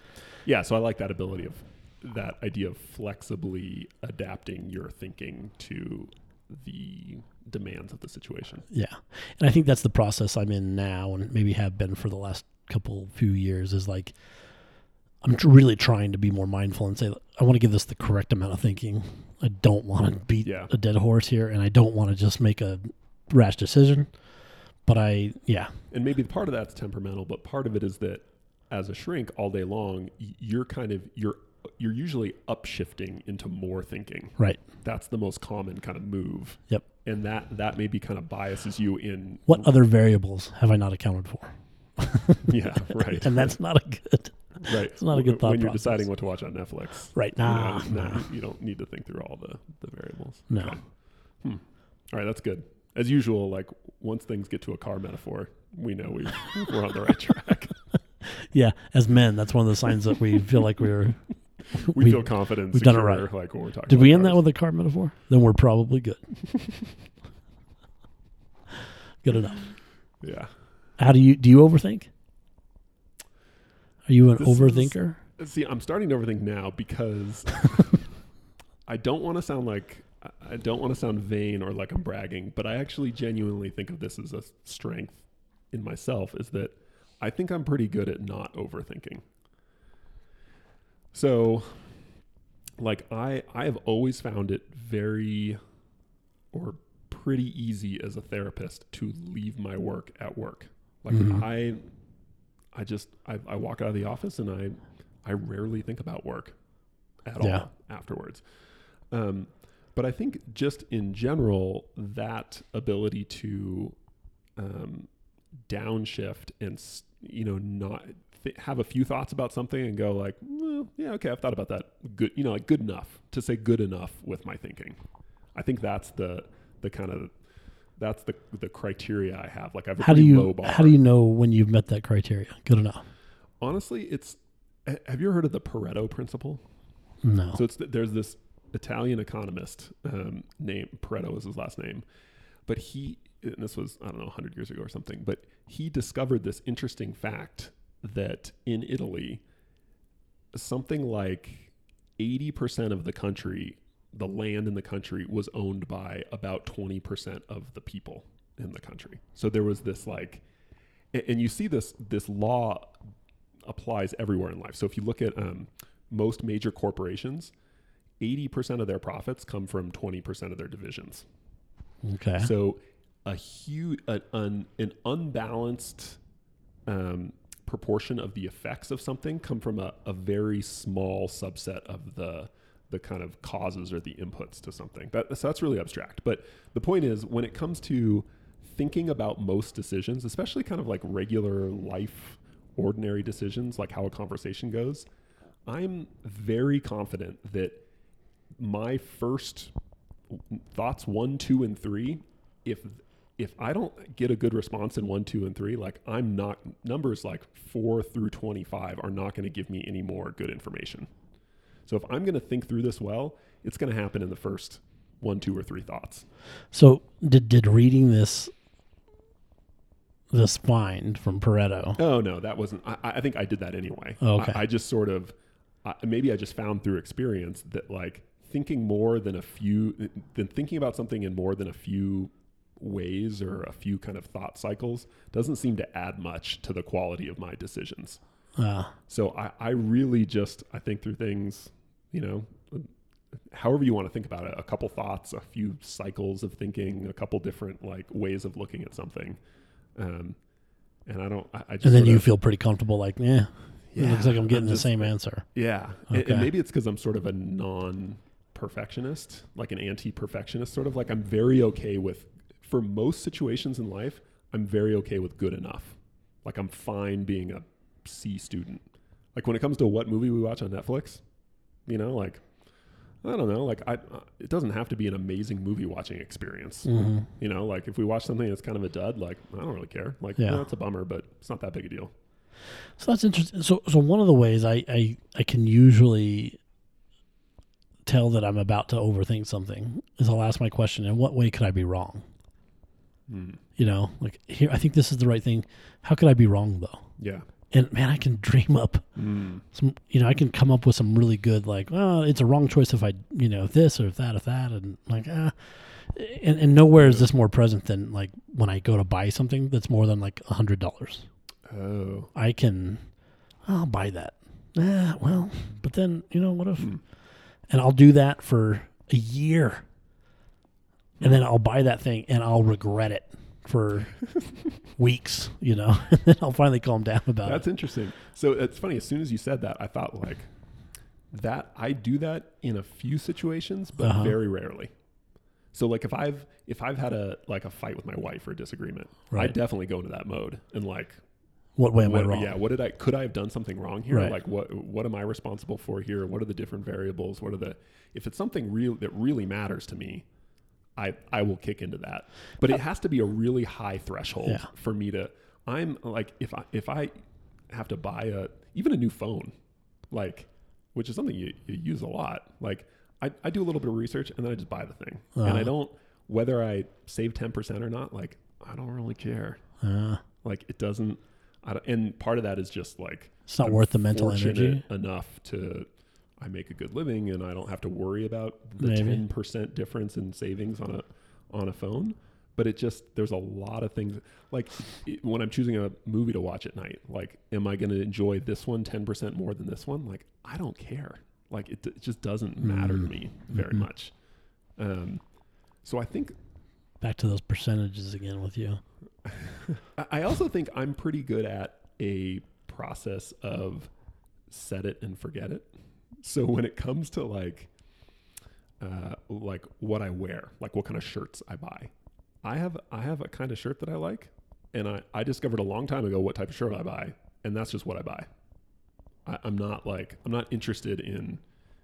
Yeah. So I like that ability of that idea of flexibly adapting your thinking to the demands of the situation. Yeah. And I think that's the process I'm in now and maybe have been for the last couple few years is like I'm tr- really trying to be more mindful and say I want to give this the correct amount of thinking. I don't want to mm-hmm. beat Yeah. a dead horse here and I don't want to just make a rash decision. But I yeah, And maybe part of that's temperamental, but part of it is that as a shrink all day long, you're kind of you're you're usually upshifting into more thinking. right. That's the most common kind of move. Yep. And that that maybe kind of biases you in What other variables have I not accounted for? Yeah, right. And that's not a good right. it's not a good thought when you're process. deciding what to watch on Netflix. right. you know, no, nah. you don't need to think through all the, the variables. No. Okay. Hmm. All right, that's good. As usual, like once things get to a car metaphor, we know we we're on the right track. Yeah, as men, that's one of the signs that we feel like we're We, We- feel confident. we've done it right. Like when we're talking. Did we end that with a car metaphor? Then we're probably good. good enough. Yeah. How do you do you overthink? Are you an This is- overthinker? See, I'm starting to overthink now because I don't want to sound like I don't want to sound vain or like I'm bragging, but I actually genuinely think of this as a strength in myself is that I think I'm pretty good at not overthinking. So like I I have always found it very or pretty easy as a therapist to leave my work at work. Like Mhm. I I just I, I walk out of the office and I I rarely think about work at Yeah. all afterwards. Um, but I think just in general, that ability to um, downshift and you know not th- have a few thoughts about something and go like, well, yeah, okay, I've thought about that. Good, you know, like good enough to say good enough with my thinking. I think that's the the kind of that's the the criteria I have. Like I've How do you how do you know when you've met that criteria? Good enough. Honestly, it's. Have you ever heard of the Pareto principle? No. So it's there's this Italian economist um, named Pareto is his last name, but he and this was I don't know 100 years ago or something, but he discovered this interesting fact that in Italy, something like 80% of the country, the land in the country, was owned by about 20% of the people in the country. So there was this like, and you see this this law applies everywhere in life. So if you look at um, most major corporations, 80% of their profits come from 20% of their divisions. okay. So a huge, an, an unbalanced um, proportion of the effects of something come from a, a very small subset of the the kind of causes or the inputs to something. That, so that's really abstract. But the point is, when it comes to thinking about most decisions, especially kind of like regular life, ordinary decisions, like how a conversation goes, I'm very confident that my first thoughts one, two, and three, if if I don't get a good response in one, two, and three, like I'm not numbers like four through twenty five are not going to give me any more good information. So if I'm going to think through this well, it's going to happen in the first one, two, or three thoughts. So did did reading this this find from Pareto? Oh no, that wasn't. I, I think I did that anyway. Okay. I, I just sort of I maybe I just found through experience that like thinking more than a few than thinking about something in more than a few ways or a few kind of thought cycles doesn't seem to add much to the quality of my decisions. Uh, So I, I really just I think through things, you know, however you want to think about it, a couple thoughts, a few cycles of thinking, a couple different like ways of looking at something. Um, and I don't, I, I just and then you of- feel pretty comfortable, like, yeah, it looks like I'm getting the just- same answer. Yeah, And- and maybe it's because I'm sort of a non-perfectionist, like an anti-perfectionist, sort of like I'm very okay with, for most situations in life, I'm very okay with good enough. Like I'm fine being a C student. Like when it comes to what movie we watch on Netflix, you know, like I don't know, like I, uh, it doesn't have to be an amazing movie watching experience. hmm You know, like if we watch something that's kind of a dud, like I don't really care. Like, Yeah. yeah, it's a bummer, but it's not that big a deal. So that's interesting. So, so one of the ways I, I, I can usually tell that I'm about to overthink something is I'll ask my question: In what way could I be wrong? Hmm. You know, like here, I think this is the right thing. How could I be wrong though? Yeah. And man, I can dream up Mm. some. You know, I can come up with some really good, like, well, it's a wrong choice if I, you know, this or if that, if that, and like, ah. And, and nowhere is this more present than like when I go to buy something that's more than like a hundred dollars. Oh. I can, I'll buy that. Yeah, well, but then you know what if, Hmm. and I'll do that for a year, and then I'll buy that thing and I'll regret it for weeks. You know, and then I'll finally calm down about That's it. That's interesting. So it's funny. As soon as you said that, I thought like that. I do that in a few situations, but Uh-huh. very rarely. So like if I've if I've had a like a fight with my wife or a disagreement, I definitely go into that mode and like What way am I what, wrong? yeah, what did I could I have done something wrong here? Right. Like what what am I responsible for here? What are the different variables? What are the if it's something real that really matters to me, I I will kick into that. But it has to be a really high threshold Yeah. for me to I'm like if I if I have to buy a even a new phone, like which is something you, you use a lot. Like I, I do a little bit of research and then I just buy the thing. And Uh-huh. I don't whether I save ten percent or not, like I don't really care. Uh, Like it doesn't. I don't, and part of that is just like it's not worth the mental energy. enough to. I make a good living and I don't have to worry about the ten percent difference in savings on a on a phone. But it just there's a lot of things like it, when I'm choosing a movie to watch at night. Like, am I going to enjoy this one 10 percent more than this one? Like, I don't care. Like it, it just doesn't matter to Mm. me very Mhm. much. Um, so I think Back to those percentages again with you. I also think I'm pretty good at a process of set it and forget it. So when it comes to like uh, like what I wear, like what kind of shirts I buy, I have I have a kind of shirt that I like, and I I discovered a long time ago what type of shirt I buy, and that's just what I buy. I, I'm not like I'm not interested in